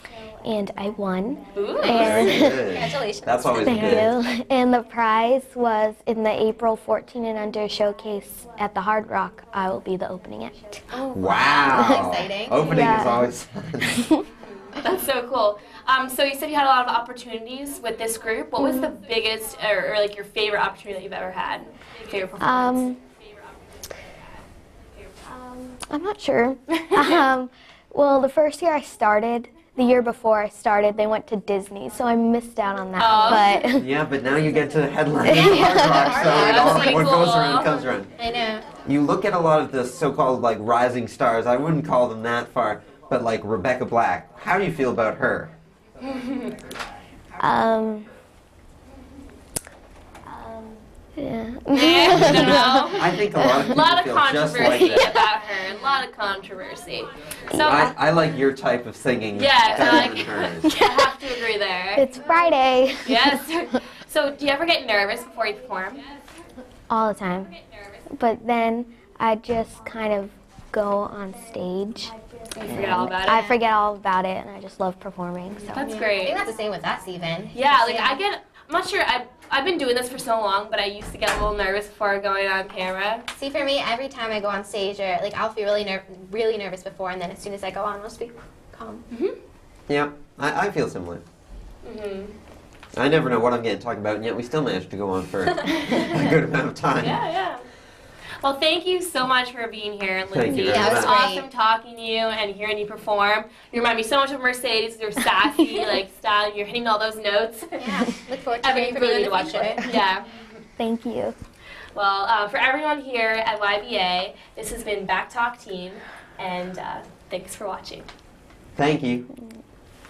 and I won. Ooh. And Good. Congratulations. That's always Thank good. you. And the prize was in the April 14 and under showcase at the Hard Rock. I will be the opening act. Oh, Wow. Exciting. Opening is Yeah. always fun. That's so cool. Um, so you said you had a lot of opportunities with this group. What was the biggest or, or like your favorite opportunity that you've ever had? Favorite performance? Um, I'm not sure. um, well, the first year I started, the year before I started, they went to Disney, so I missed out on that. Oh. But yeah, but now you get to headline at Hard Rock, so it all, pretty what goes around comes around. I know. You look at a lot of the so-called like rising stars. I wouldn't call them that far, but like Rebecca Black. How do you feel about her? um, Eh, I don't know. I think a lot of A people lot of feel just like controversy that. about her. A lot of controversy. So I, I like your type of singing yeah, better like, than hers. I have to agree there. it's Friday. Yes. So do you ever get nervous before you perform? all the time. But then I just kind of go on stage. You forget all about it. I forget all about it, and I just love performing. So That's great. I think that's the same with us, even. Yeah, like I get. I'm not sure. I I've been doing this for so long, but I used to get a little nervous before going on camera. See, for me, every time I go on stage, or like I'll feel really, ner- really nervous before, and then as soon as I go on, I'll just be calm. Yeah, I, I feel similar. hmm I never know what I'm getting talked about, and yet we still manage to go on for a good amount of time. Yeah, yeah. Well, thank you so much for being here, Lindsey. Thank you very it was much. awesome talking to you and hearing you perform. You remind me so much of Mercedes. You're sassy, like style. You're hitting all those notes. Yeah, look forward to I hearing from you really in need the to watch it. Yeah. thank you. Well, uh, for everyone here at YBA, this has been Back Talk Teen, and uh, thanks for watching. Thank you.